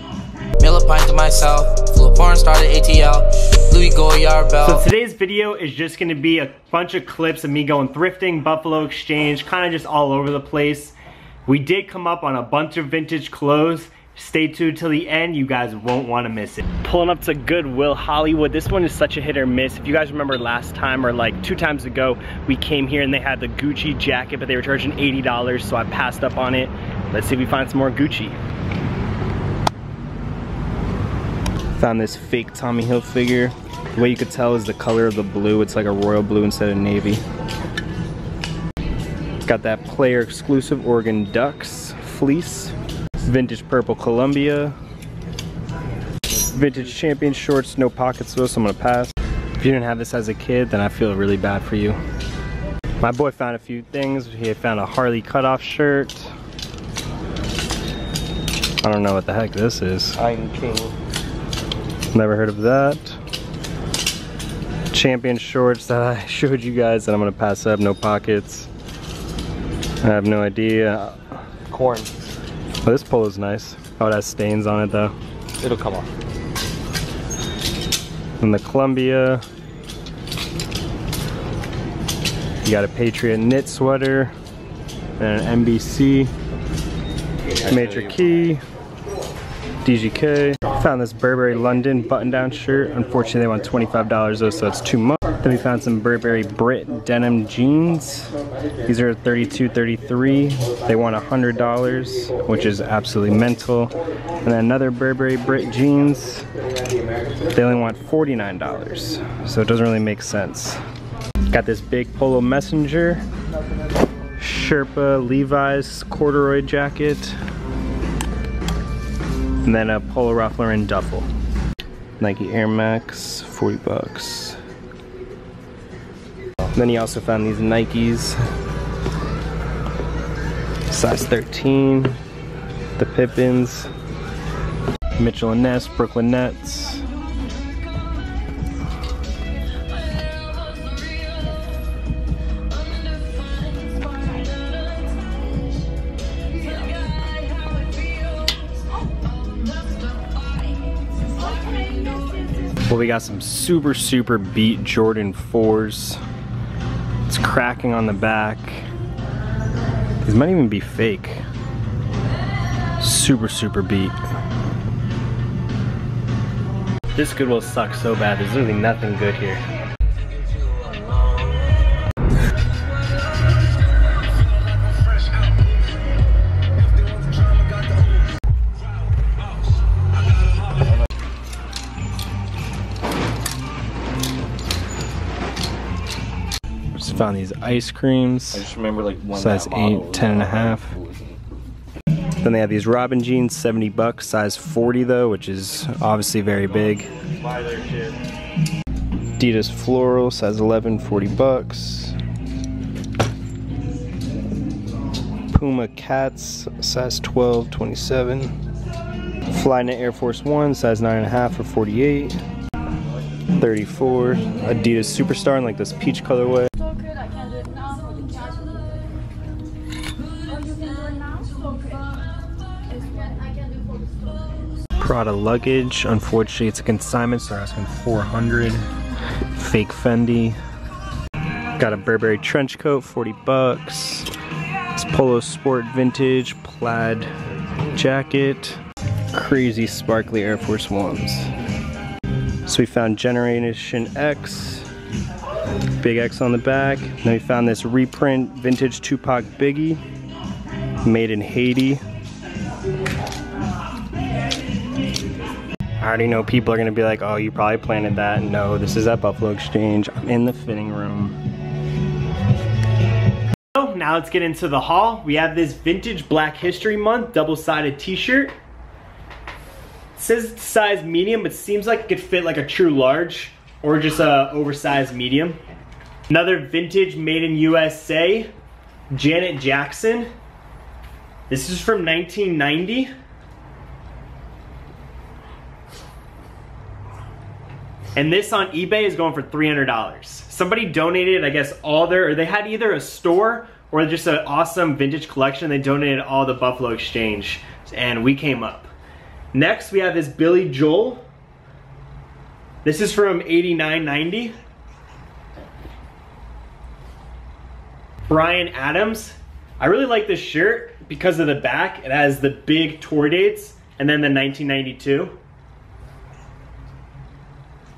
Mill a pint to myself, flew a porn star to ATL, Louis Goyard belt. So today's video is just gonna be a bunch of clips of me going thrifting, Buffalo Exchange, kind of just all over the place. We did come up on a bunch of vintage clothes. Stay tuned till the end, you guys won't wanna miss it. Pulling up to Goodwill Hollywood. This one is such a hit or miss. If you guys remember last time or like two times ago, we came here and they had the Gucci jacket, but they were charging $80, so I passed up on it. Let's see if we find some more Gucci. Found this fake Tommy Hilfiger. The way you could tell is the color of the blue. It's like a royal blue instead of navy. Got that player exclusive Oregon Ducks fleece. Vintage purple Columbia. Vintage champion shorts, no pockets though, so I'm gonna pass. If you didn't have this as a kid, then I feel really bad for you. My boy found a few things. He found a Harley cutoff shirt. I don't know what the heck this is. Iron King. Never heard of that. Champion shorts that I showed you guys that I'm gonna pass up, no pockets. I have no idea. Korn. Oh, this polo's nice. Oh, it has stains on it though. It'll come off. And the Columbia. You got a Patriot knit sweater. And an NBC. Major Key. DGK. Found this Burberry London button-down shirt. Unfortunately, they want $25 though, so it's too much. Then we found some Burberry Brit denim jeans. These are 32, 33. They want $100, which is absolutely mental. And then another Burberry Brit jeans. They only want $49, so it doesn't really make sense. Got this big Polo Messenger. Sherpa Levi's corduroy jacket and then a Polo Ralph Lauren duffel. Nike Air Max, 40 bucks. Then he also found these Nikes, size 13, the Pippens, Mitchell & Ness, Brooklyn Nets. Well, we got some super, super beat Jordan 4s. It's cracking on the back. These might even be fake. Super, super beat. This Goodwill sucks so bad. There's literally nothing good here. Found these ice creams. I just remember like one Size that model 8, was 10 and a half. Who was it? Then they have these Robin jeans, 70 bucks, size 40 though, which is obviously very big. Adidas floral, size 11, 40 bucks. Puma cats, size 12, 27. Flyknit Air Force One, size 9.5 for 48. 34. Adidas Superstar in like this peach colorway. Prada luggage. Unfortunately, it's a consignment, so they're asking 400. Fake Fendi. Got a Burberry trench coat, 40 bucks. This Polo Sport vintage plaid jacket. Crazy sparkly Air Force Ones. So we found Generation X. Big X on the back. Then we found this reprint vintage Tupac Biggie. Made in Haiti. I already know people are gonna be like, oh, you probably planted that. No, this is at Buffalo Exchange. I'm in the fitting room. So now let's get into the haul. We have this vintage Black History Month double-sided t-shirt. Says size medium, but seems like it could fit like a true large or just a oversized medium. Another vintage made in USA, Janet Jackson. This is from 1990. And this on eBay is going for $300. Somebody donated, I guess, all their, or they had either a store or just an awesome vintage collection. They donated all the Buffalo Exchange. and we came up. Next, we have this Billy Joel. This is from 89.90. Bryan Adams. I really like this shirt because of the back. It has the big tour dates and then the 1992.